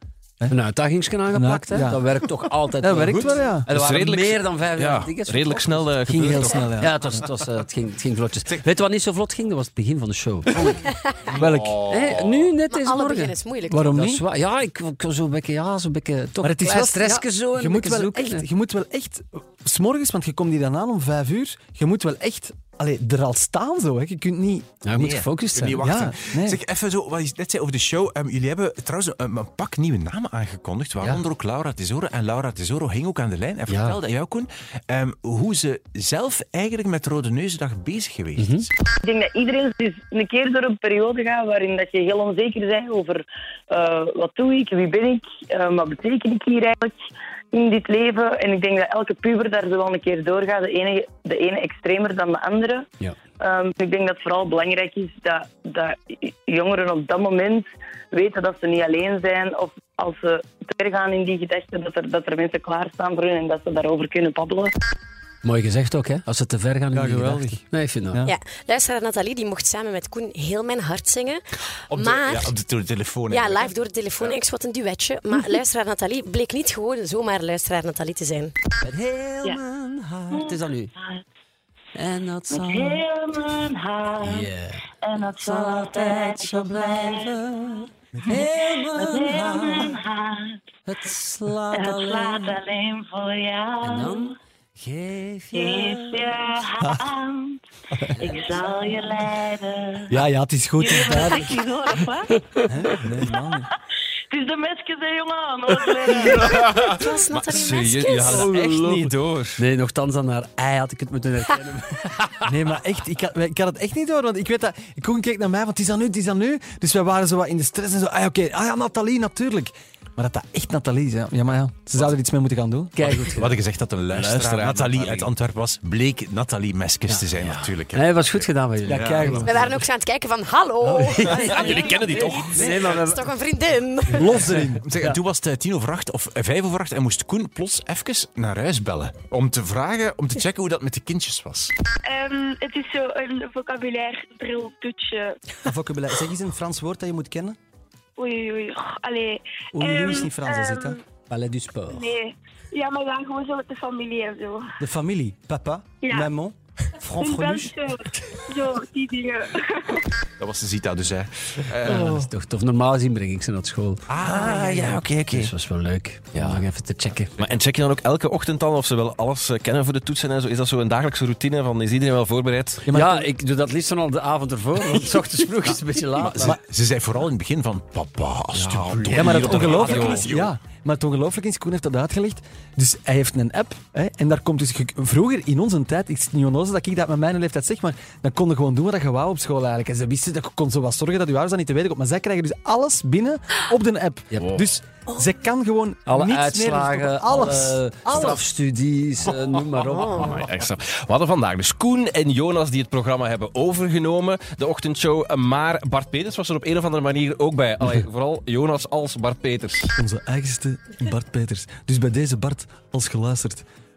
Een uitdagingskanaal aangepakt, hè? Ja. Dat werkt toch altijd Dat wel werkt goed? wel, ja. En er is waren redelijk- meer dan vijf Ja, tickets. redelijk snel eh, Het ging gebeurd. heel snel, ja. Ja, het, was, het, was, eh, het, ging, het ging vlotjes. Weet je wat niet zo vlot ging? Dat was het begin van de show. Welk? Hé, nu, net deze Maar alle morgen. beginnen is moeilijk. Waarom Dat niet? is waar. Ja, ik ik was zo'n beetje, ja, zo'n beetje, toch Maar het is een wel klein stressje ja, zo. en Je een moet, beetje wel zoeken. echt, je moet wel echt, s'morgens, want je komt hier dan aan om vijf uur, je moet wel echt allee, er al staan zo. Hè. Je kunt niet. Ja, je moet Nee. gefocust Kun je zijn. niet wachten. Ja, nee. Zeg even zo, wat je net zei over de show. Ehm, jullie hebben trouwens een, een pak nieuwe namen aangekondigd, waaronder ook Laura Tesoro. En Laura Tesoro hing ook aan de lijn en vertelde aan jou, Koen, ehm, hoe ze zelf eigenlijk met Rode Neuzendag bezig geweest Mhm. is. Ik denk dat iedereen dus een keer door een periode gaat waarin dat je heel onzeker bent over eh, wat doe ik, wie ben ik, eh, wat betekent ik hier eigenlijk in dit leven. En ik denk dat elke puber daar zo wel een keer doorgaat, de ene, de ene extremer dan de andere. Ja. Ehm, ik denk dat het vooral belangrijk is dat, dat jongeren op dat moment weten dat ze niet alleen zijn. Of als ze ver gaan in die gedachten, dat er, dat er mensen klaarstaan voor hun en dat ze daarover kunnen babbelen. Mooi gezegd ook, hè? Als ze te ver gaan in Ja, die geweldig. gedachten. Nee, ik vind dat. Ja. Ja, luisteraar Nathalie die mocht samen met Koen heel mijn hart zingen. Op de, maar... ja, op de tele- telefoon. Ja, eigenlijk. live door de telefoon. Ik wat een duetje. Maar luisteraar Nathalie bleek niet gewoon zomaar luisteraar Nathalie te zijn. Met heel Ja. mijn hart. Is dat nu? En dat zal... Heel mijn hart Yeah. en dat zal altijd zo blijven. Heel mijn hart. hart. Het slaat Het slaat alleen. alleen voor jou. En dan geef Geef je... je hand, ik zal je leiden. Ja, ja, het is goed. het is duidelijk. Ik hoor het, wat? Nee, man. niet. Het is de mesjes, hè, jongen. hoor. Het was Nathalie Zie je, je Meskes. haalt het echt niet door. Nee, nogthans aan haar ei had ik het moeten herkennen. Nee, maar echt, ik had, ik had het echt niet door. Want ik weet dat. Koen keek naar mij, want het is aan nu, het is aan nu. Dus wij waren zo wat in de stress en zo. Ah, oké, ah ja, Nathalie, natuurlijk. Maar dat dat echt Nathalie is, hè. ja, maar ja, ze zouden er iets mee moeten gaan doen. Kijk goed. Wat ik gezegd dat een luisteraar, Luisteraar Nathalie, Nathalie. uit Antwerpen was, bleek Nathalie Meskes te zijn natuurlijk. hè. Nee, was goed gedaan bij jullie. Ja, kijk. We waren ook zo aan het kijken van, hallo, Oh, Ja, jullie kennen die toch? Nee, maar we dat is toch een vriendin? Los erin. Zeg, en Toen was het eh, tien over acht of eh, vijf over acht en moest Koen plots even naar huis bellen. Om te vragen, om te checken hoe dat met de kindjes was. Ehm, het is zo een vocabulaire bril toetsje. Vocabulaire. Zeg eens een Frans woord dat je moet kennen. Oei, oei, oei. Och, Allee. Oei, Ehm, Louis is niet Frans, is het, hè? ehm, Palais du Sport. Nee. Ja, maar dan gewoon zo met de familie en zo. De familie. Papa, Ja. maman, Een Franfreluche. Belgische. Zo, die dingen. Dat was de Zita dus, hè. Ja, dat is toch tof. Normaal zien breng ik ze naar school. Ah, ja, oké, oké. Dus dat was wel leuk. Ja, nog even te checken. Maar en check je dan ook elke ochtend dan of ze wel alles eh, kennen voor de toetsen en zo? Is dat zo een dagelijkse routine van is iedereen wel voorbereid? Ja, ik doe dat liefst dan al de avond ervoor, want 's ochtends vroeg is het een beetje laat. Ze, ze zei vooral in het begin van, papa, alsjeblieft. Ja, maar hier het op de ongelooflijke radio." is, ja, maar het ongelooflijke is, Koen heeft dat uitgelegd. Dus hij heeft een app. Hè, en daar komt dus ge- vroeger in onze tijd, ik het niet onnozel dat ik dat met mijn leeftijd zeg, maar dan konden gewoon doen wat je wou op school eigenlijk. En ze wisten dat je kon zo wat zorgen dat je ouders dat niet te weten komt. Maar zij krijgen dus alles binnen op de app. Yep. Dus Oh. ze kan gewoon Alle niets meer uitslagen, verstoppen. alles. alle alles. strafstudies, eh, noem maar op. Amai, echt straf. We hadden vandaag dus Koen en Jonas die het programma hebben overgenomen, de ochtendshow. Maar Bart Peters was er op een of andere manier ook bij. Allee, vooral Jonas als Bart Peters. Onze eigenste Bart Peters. Dus bij deze Bart, als geluisterd,